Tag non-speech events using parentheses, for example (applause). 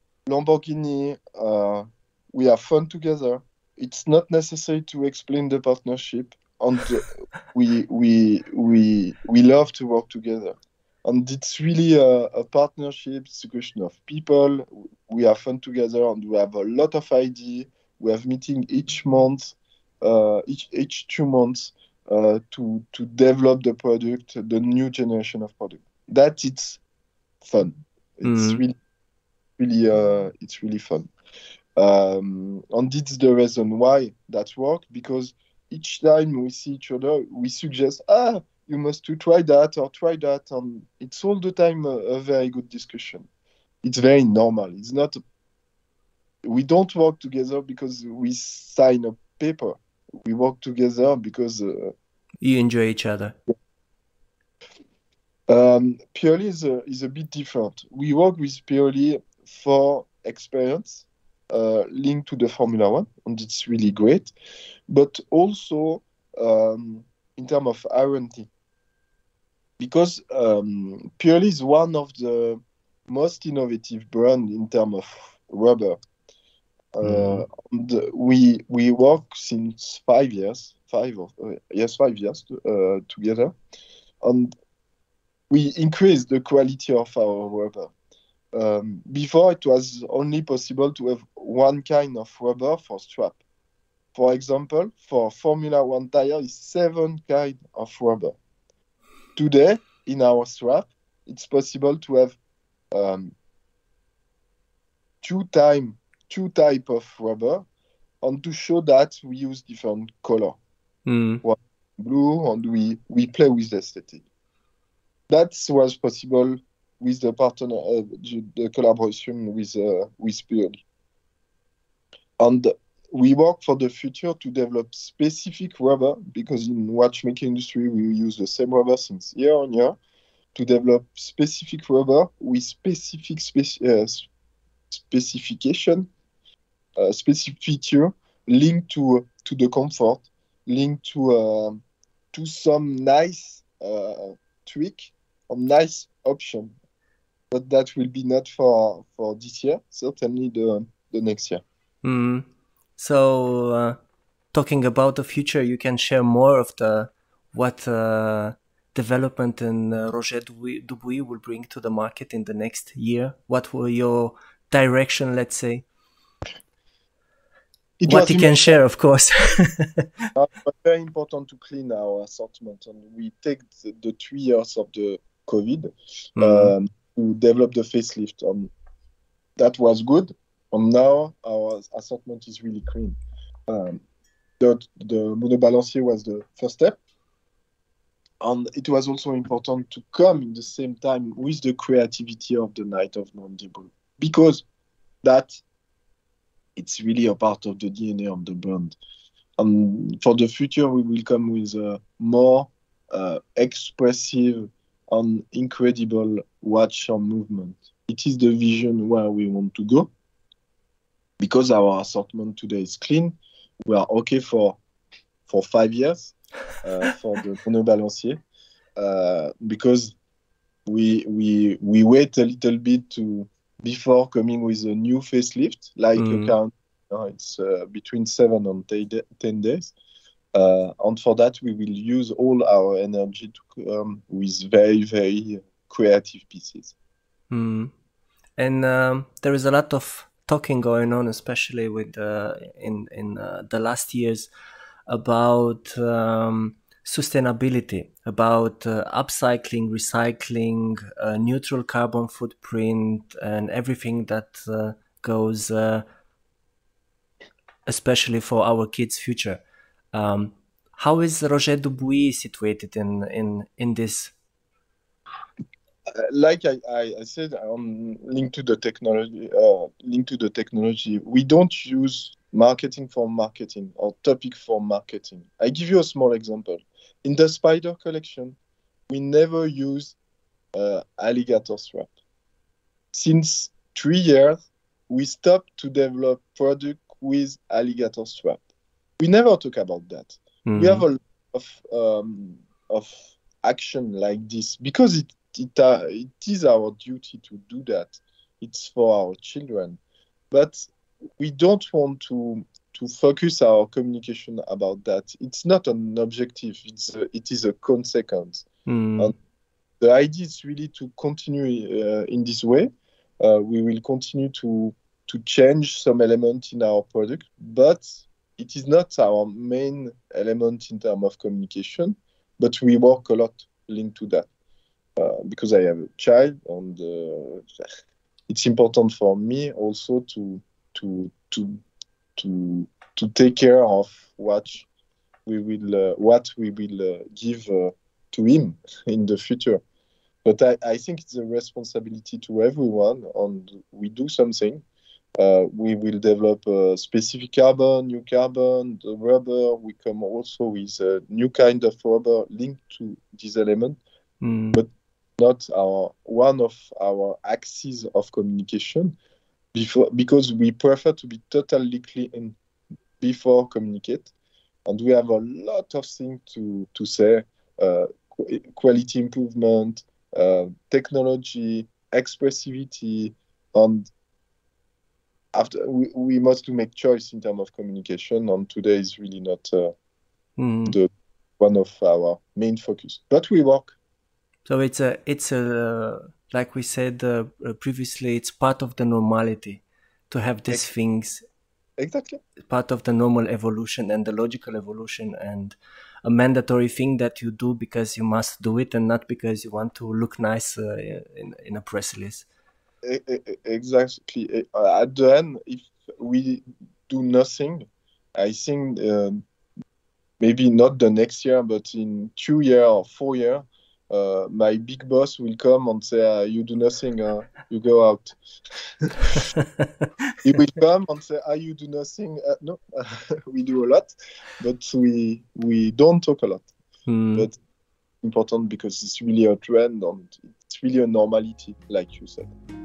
Lamborghini, uh, we have fun together. It's not necessary to explain the partnership, and (laughs) we we we we love to work together. And it's really a, a partnership. It's a question of people. We have fun together, and we have a lot of idea. We have meeting each month, uh, each each two months uh, to to develop the product, the new generation of product. That it's fun. It's Mhm. really really uh, it's really fun. Um, and it's the reason why that work because each time we see each other, we suggest ah you must to try that or try that, and it's all the time a, a very good discussion. It's very normal. It's not. We don't work together because we sign a paper. We work together because uh, You enjoy each other. Um, Pirelli is a, is a bit different. We work with Pirelli for experience uh, linked to the Formula One, and it's really great. But also um, in terms of R&D, because um, Pirelli is one of the most innovative brand in terms of rubber. Uh, Mhm. and we we work since five years, five of uh, yes five years uh, together, and we increased the quality of our rubber. Um, before it was only possible to have one kind of rubber for strap. For example, for Formula One tire is seven kind of rubber. Today, in our strap, it's possible to have um, two time two type of rubber, and to show that we use different color Mm. blue and we we play with the aesthetic. That was possible with the partner uh, the the collaboration with uh, with Pirelli. And we work for the future to develop specific rubber because in watchmaking industry we use the same rubber since year on year to develop specific rubber with specific spec- uh, specification, uh, specific feature linked to to the comfort, linked to uh, to some nice uh, tweak or nice option. But that will be not for for this year, certainly the the next year. Mm. So, uh, talking about the future, you can share more of the what uh, development in uh, Roger Dubuis, will bring to the market in the next year. What will your direction, let's say? It what you can share, of course. (laughs) (laughs) uh, very important to clean our assortment, and we take the, the three years of the COVID Mm. um, to develop the facelift. Um, that was good. And now our assortment is really clean. Um, the the monobalancier was the first step, and it was also important to come in the same time with the creativity of the night of Mandibule because that it's really a part of the DNA of the brand. And for the future, we will come with a more uh, expressive and incredible watch and movement. It is the vision where we want to go. Because our assortment today is clean, we are okay for for five years uh, (laughs) for the monobalancier uh, because we we we wait a little bit to before coming with a new facelift like Mhm. a current uh, it's uh, between seven and ten days uh, and for that we will use all our energy to come with very very creative pieces Mm. And um, there is a lot of talking going on, especially with uh, in in uh, the last years, about um, sustainability, about uh, upcycling, recycling, uh, neutral carbon footprint, and everything that uh, goes, uh, especially for our kids' future. Um, how is Roger Dubuis situated in in in this? Like I, I, said on link to the technology uh, link to the technology we don't use marketing for marketing or topic for marketing. I give you a small example in the spider collection we never use uh, alligator strap since three years we stopped to develop product with alligator strap we never talk about that. Mhm. we have a lot of um, of action like this because it it, uh, it is our duty to do that. It's for our children. But we don't want to to focus our communication about that. It's not an objective it's a, it is a consequence. Mm. Um, the idea is really to continue uh, in this way. Uh, we will continue to to change some element in our product but it is not our main element in terms of communication but we work a lot linked to that. Uh, because I have a child, and uh, it's important for me also to to to to to take care of what we will uh, what we will uh, give uh, to him (laughs) in the future. But I, I think it's a responsibility to everyone, and we do something. Uh, we will develop a specific carbon, new carbon, the rubber. We come also with a new kind of rubber linked to this element Mm. But- not our one of our axes of communication before because we prefer to be totally clean before communicate. And we have a lot of things to to say uh, qu- quality improvement uh, technology expressivity and after we, we must to make choice in terms of communication and today is really not uh, Mm. the one of our main focus. But we work. So it's a it's a like we said uh, uh, previously, it's part of the normality to have these things exactly part of the normal evolution and the logical evolution and a mandatory thing that you do because you must do it and not because you want to look nice uh, in in a press release. Exactly. Uh, At the end, if we do nothing, I think um, maybe not the next year, but in two year or four year, uh, my big boss will come and say, uh, "You do nothing. Uh, you go out." (laughs) he will come and say, "Ah, you do nothing." Uh, no, (laughs) we do a lot, but we we don't talk a lot. Hmm. But important because it's really a trend and it's really a normality, like you said.